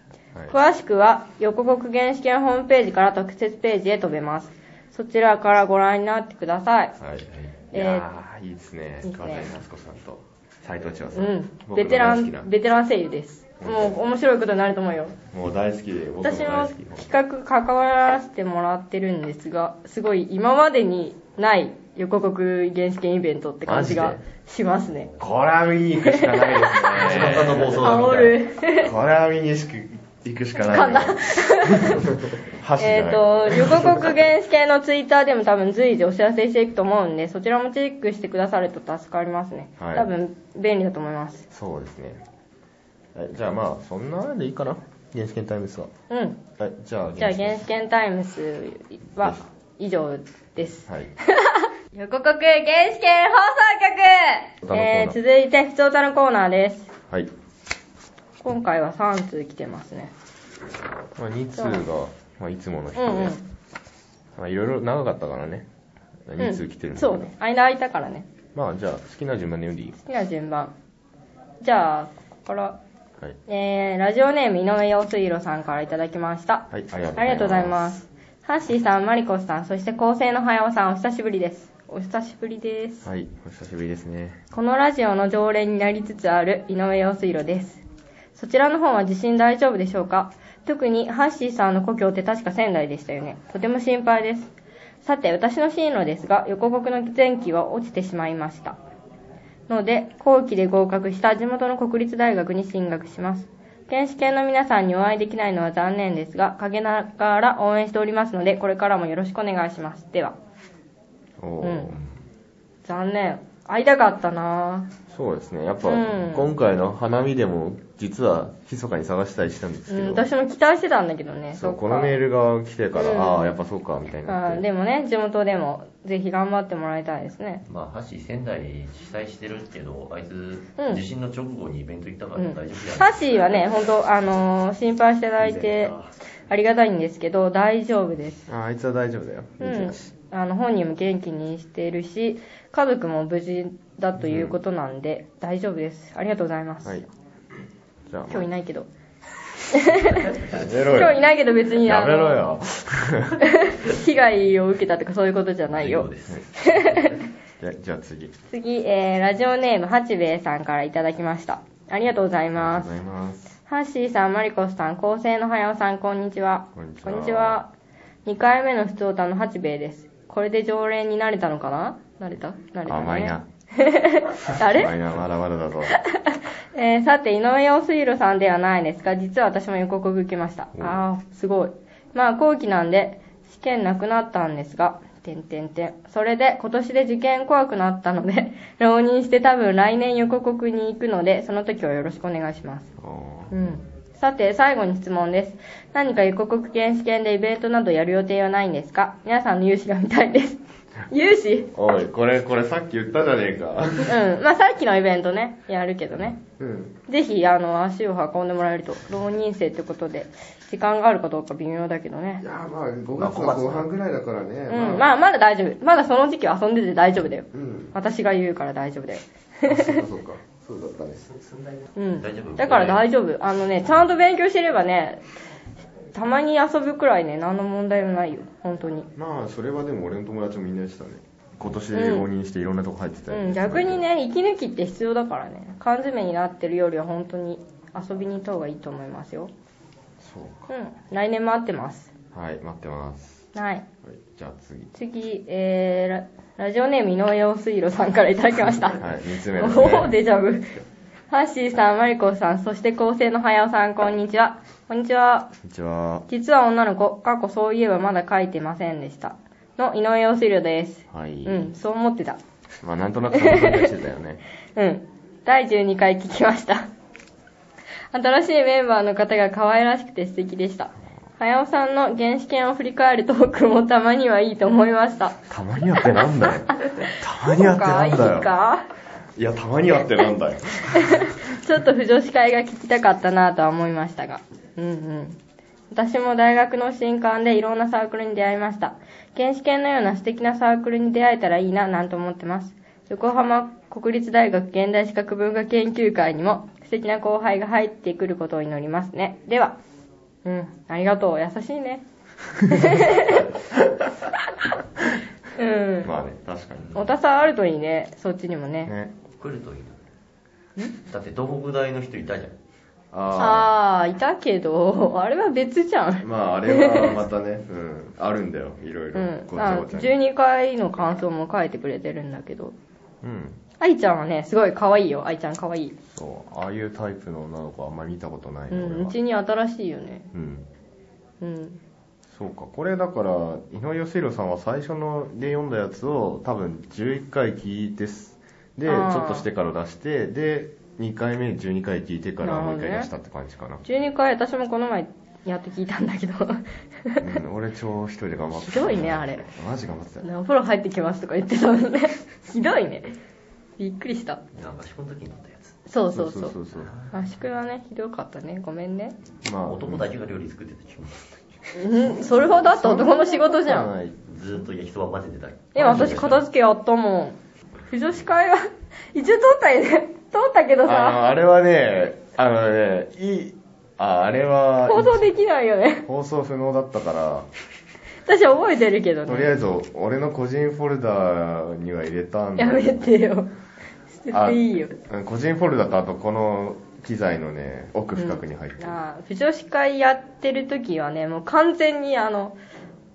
はい詳しくは横国原始圏ホームページから特設ページへ飛べますそちらからご覧になってくださいはい、いえーやーいいですねいいですね桑田夏子さんと斎藤千代さ、うんん僕ベのテラ大好きなンベテラン声優ですもう面白いことになると思うよもう大好きで僕も私大も好き企画関わらせてもらってるんですがすごい今までにない横国原始圏イベントって感じマがジでしますねこれは見に行くしかないですね地元の暴走だみ煽たいなるこれは見に行くしかないな箸じゃえなっ、いと、横国原始系のツイッターでも多分随時お知らせしていくと思うんで、そちらもチェックしてくださると助かりますね。はい多分便利だと思います。そうですねはいじゃあまあそんなでいいかな原始圏タイムズはうん。はいじゃあじゃあ、原始圏タイムスは以上です。 はい横国原始圏放送歌のコーナ局ーえー、続いて、普通歌のコーナーです。はい今回は3通来てますね。まあ2通がまあいつもの人うでんうん。まあいろいろ長かったからね2通来てるうん、んだけそどうね。間空いたからね。まあじゃあ好きな順番で読んでいい好きな順番。じゃあ、ここからはいえー、ラジオネーム井上陽水郎さんからいただきました。はいありがとうございますありがとうございます。ハッシーさん、マリコさん、そして構成の早尾さん、お久しぶりです。お久しぶりです。はいお久しぶりですねこのラジオの常連になりつつある井上陽水郎です。そちらの方は地震大丈夫でしょうか特にハッシーさんの故郷って確か仙台でしたよね。とても心配です。さて、私の進路ですが、横国の前期は落ちてしまいました。ので、後期で合格した地元の国立大学に進学します。原始研の皆さんにお会いできないのは残念ですが、陰ながら応援しておりますので、これからもよろしくお願いします。では、おお、うん残念。会いたかったなぁ。そうですねやっぱ、うん今回の花見でも実は密かに探したりしたんですけうん、ど、私も期待してたんだけどね。そうっかこのメールが来てから、うんああやっぱそうかみたいになあっーてでもね、地元でも、ぜひ頑張ってもらいたいですね。まあ箸仙台被災してるけどあいつうん地震の直後にイベント行ったかうらん。大丈夫じゃハッシーはね、本当あのー心配していただいて、ありがたいんですけど、大丈夫です。あーあいつは大丈夫だよ、ういいんじあの本人も元気にしているし家族も無事だということなんで、大丈夫ですありがとうございまゃんす、はいじゃあ、今日いないけどやめろ よ今日いないけど別にやめろあのよ 被害を受けたとかそういうことじゃないよですじゃあ じゃあ次次、えー、ラジオネーム八兵衛さんからいただきましたありがとうございあまりすがとうございますハッシーさん、マリコスさん、構成の早尾さん、こんにちは。こんにちは2回目の普通歌の八兵衛です。これで常連になれたのかな慣れた慣れた、ね、 甘いなあれまあいやまだまだだ ぞ。えーさて、井上陽水路さんではないですが、実は私も予告受けました。おああ、すごい。まあ、後期なんで、試験なくなったんですが、てんてんてん。それで、今年で受験怖くなったので、 浪人して多分来年予告に行くので、その時はよろしくお願いします。あーうん。さて、最後に質問です。何か予告検試験でイベントなどやる予定はないんですか皆さんの融資が見たい です。融資おい、これ、これさっき言ったじゃねえか。うん。まあ、さっきのイベントね、やるけどね。うん。ぜひ、あの、足を運んでもらえると、浪人生ってことで、時間があるかどうか微妙だけどねい。や、まあ、5月の後半ぐらいだからね。うん、まあ、まだ大丈夫。まだその時期は遊んでて大丈夫だよ。うん。私が言うから大丈夫だよ。あそっかそっか。そうだったね。うん。大丈夫だから大丈夫。あのね、ちゃんと勉強してればね、たまに遊ぶくらいね、何の問題もないよ。本当に。まあ、それはでも俺の友達もみんな言ってたね。今年浪人していろんなとこ入ってたようん、逆に。ね、息抜きって必要だからね。缶詰になってるよりは本当に遊びに行った方がいいと思いますよ。そううん。来年待ってます。か。はい、待ってます。はい。はい、じゃあ次。次、えーラ、ラジオネーム井上陽水路さんからいただきました。はい、三つ目です、ね。おお、デジャブ。ハッシーさん、マリコさん、そして構成の早尾さん、こんにちは。こんにちは。こんにちは。実は女の子、過去そういえばまだ書いてませんでした。の井上陽水路です。はい。うん、そう思ってた。まあ、なんとなくそんな感じがしてたよね。 うん。第12回聞きました。新しいメンバーの方が可愛らしくて素敵でした。早尾さんの原始圏を振り返るトークもたまにはいいと思いました。たまにやってな んだよ。たまにやってなんだそうかいよ。いかいや、たまにやってなんだよ。ちょっと不女子会が聞きたかったなとは思いましたが。うんうん。私も大学の新刊でいろんなサークルに出会いました。原始圏のような素敵なサークルに出会えたらいいななんて思ってます。横浜国立大学現代史学文化研究会にも素敵な後輩が入ってくることを祈りますね。では、うん、ありがとう。優しい ね。うん。まあね、確かに。おたさんあるといいね。そっちにもね。ね。来るといいなだって東北大の人いたじゃんああー、いたけど、 あれは別じゃんあ。。まあ、あれ はまたね、うん。あるんだよ、いろいろ。うん、ちゃあごちゃに12回の感想も書いてくれてるんだけどうん。愛ちゃんはねすごい可愛いよ愛ちゃん可愛いそう、ああいうタイプの女の子はあんまり見たことないね、う俺んうは。ちに新しいよねうん。うんそうか、これだから、井上義弘さんは最初ので読んだやつを多分11回聞いてす、で、ちあーょっとしてから出して、で、2回目12回聞いてからなるもほうど1ね回出したって感じ かな。 12回私もこの前やって聞いたんだけど うん、俺超一人で頑張ってひどいねあれ。マジ頑張ってたよ。お風呂入ってきますとか言ってたのね ひどいねびっくりしたなんか仕事の時に乗ったやつそうそうそうそうそう圧縮はねひどかったねごめんねまあ、男だけが料理作ってた気もうんそれはだって男の仕事じゃんん。ずーっと焼きそば混ぜてたえ私片付けやったもん不女子会は 一応通ったよね通ったけどあの、さあれはね、あのね、いい、あ、あれは、放送できないよね放送不能だったから、私覚えてるけどとりあね。えず、俺の個人フォルダには入れたんだやけめどてよ。捨てあていいよ。うん個人フォルダとあとこの機材のね、奥深くに入ってる。ああ、不女子会やってる時はね、もう完全にあの、